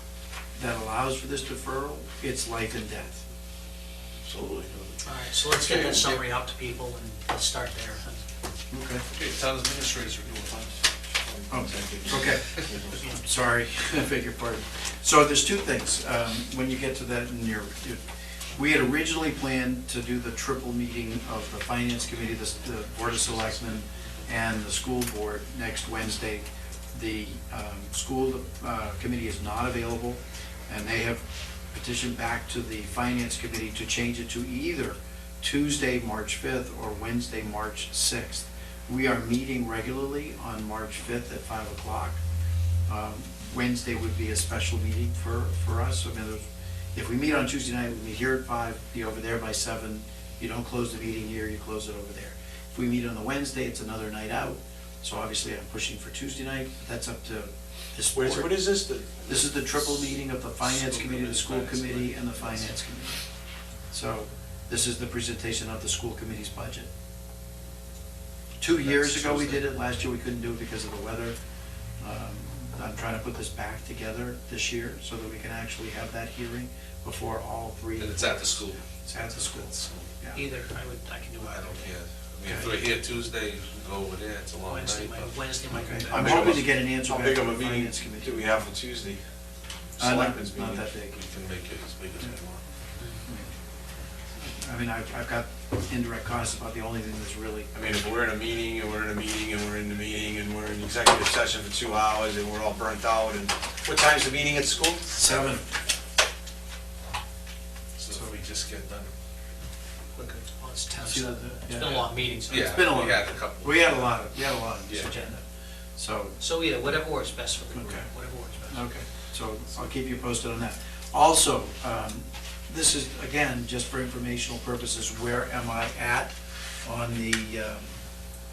that allows for this deferral, it's life and death. Absolutely. All right, so let's get that summary out to people and let's start there. Okay. Okay, town administrators are doing fine. Oh, thank you. Okay. Sorry, I beg your pardon. So there's two things, um, when you get to that in your, you- we had originally planned to do the triple meeting of the Finance Committee, the, the Board of Selectmen, and the School Board next Wednesday. The, um, School, uh, Committee is not available, and they have petitioned back to the Finance Committee to change it to either Tuesday, March fifth, or Wednesday, March sixth. We are meeting regularly on March fifth at five o'clock. Um, Wednesday would be a special meeting for, for us. I mean, there's- if we meet on Tuesday night, we meet here at five, be over there by seven. You don't close the meeting here, you close it over there. If we meet on the Wednesday, it's another night out. So obviously, I'm pushing for Tuesday night, but that's up to this board. Where's, what is this, the? This is the triple meeting of the Finance School Committee, the Committee, School Finance Committee, Committee. and the Finance Committee. So this is the presentation of the school committee's budget. Two years ago, we did it. Last year, we couldn't do it because of the weather. Um, I'm trying to put this back together this year so that we can actually have that hearing before all three. And it's at the school. It's at the schools. Yeah. Either, I would, I can do I either. don't care. I mean, if we're here Tuesday, we go over there, it's a long Wednesday night. might, but- Wednesday might Okay. be I'm better. big of hoping a- to get an answer How back big from of a the meeting Finance do Committee. we have for Tuesday? Uh, not- Selectmen's Not meeting. that big. We can make it as big as we want. I mean, I've, I've got indirect costs about the only thing that's really I mean, if we're in a meeting, and we're in a meeting, and we're in the meeting, and we're in executive session for two hours, and we're all burnt out, and what time's the meeting at school? seven. So if we just get done. Quicker. Well, it's ten, See that, so- uh, it's yeah. been a long meeting, so. Yeah, been a we long- had a couple. We had a lot of, we had a lot on this Yeah. agenda. So, So, yeah, whatever works best for the group, Okay. whatever works best. okay, so I'll keep you posted on that. Also, um, this is, again, just for informational purposes, where am I at on the um,